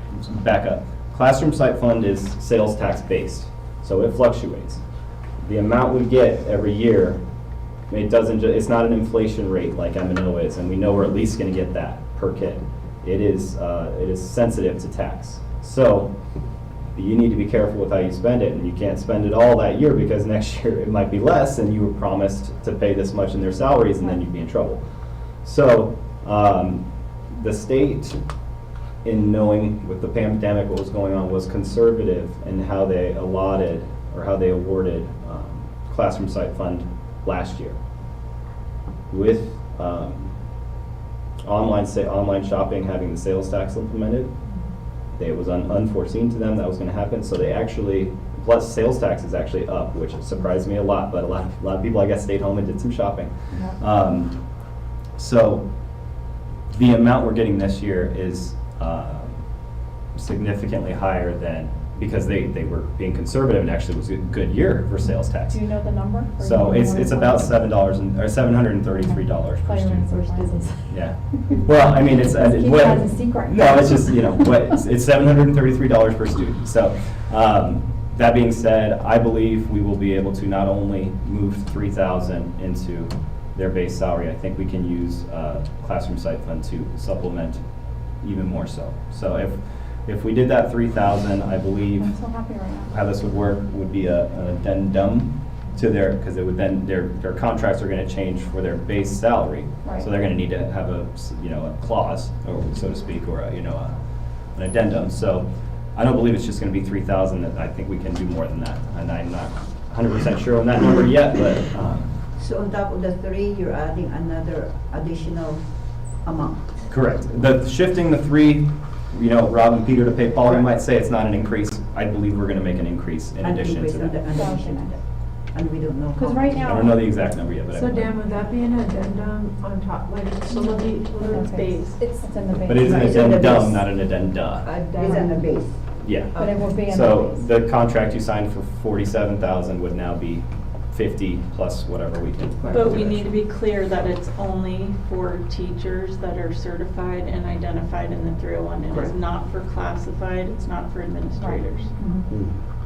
back up. Classroom site fund is sales tax based, so it fluctuates. The amount we get every year, it doesn't, ju- it's not an inflation rate like M and O is, and we know we're at least gonna get that per kid. It is, uh, it is sensitive to tax. So, you need to be careful with how you spend it, and you can't spend it all that year because next year it might be less, and you were promised to pay this much in their salaries, and then you'd be in trouble. So, um, the state, in knowing with the pandemic what was going on, was conservative in how they allotted or how they awarded um, classroom site fund last year. With um, online sa- online shopping having the sales tax implemented, it was un- unforeseen to them that was going to happen, so they actually, plus sales tax is actually up, which surprised me a lot, but a lot, a lot of people, I guess, stayed home and did some shopping. Yeah. Um, So the amount we're getting this year is um, significantly higher than, because they, they were being conservative and actually was a good year for sales tax. Do you know the number? or do So you it's, wanna- it's about seven dollars and, or seven hundred and thirty-three dollars per Fire and student. force disease. Yeah. Well, I mean, it's. Let's it- keep what- that as a secret. No, it's just, you know, what, it's- it's seven hundred and thirty-three dollars per student. So, um, that being said, I believe we will be able to not only move three thousand into their base salary, I think we can use, uh, classroom site fund to supplement even more so. So if, if we did that three thousand, I believe I'm so happy right now. how this would work would be a an addendum to their, because it would then, their, their contracts are gonna change for their base salary. So Right. they're gonna need to have a, s- you know, a clause, or so to speak, or a, you know, a- an addendum. So I don't believe it's just gonna be three thousand, I think we can do more than that. And I'm not hundred percent sure on that number yet, but, um, So on top of the three, you're adding another additional amount. correct. The, shifting the three, you know, Rob and Peter to pay Paul, you might say it's not an increase. I believe we're gonna make an increase in An addition increase to on the- that. an addition to that. And we don't know. how 'Cause right much. I don't know the exact number yet, but I So believe. Dan, would that be an addendum on top, like, so what do you, what are the Okay. base? It's in the base. But it is an Right, so the addendum, base- not an addenda. It's on the base. Yeah. But it will be in the base. So the contract you signed for forty-seven thousand would now be fifty plus whatever we can. But we need to be clear that it's only for teachers that are certified and identified in the 301. It is Correct. not for classified, it's not for administrators.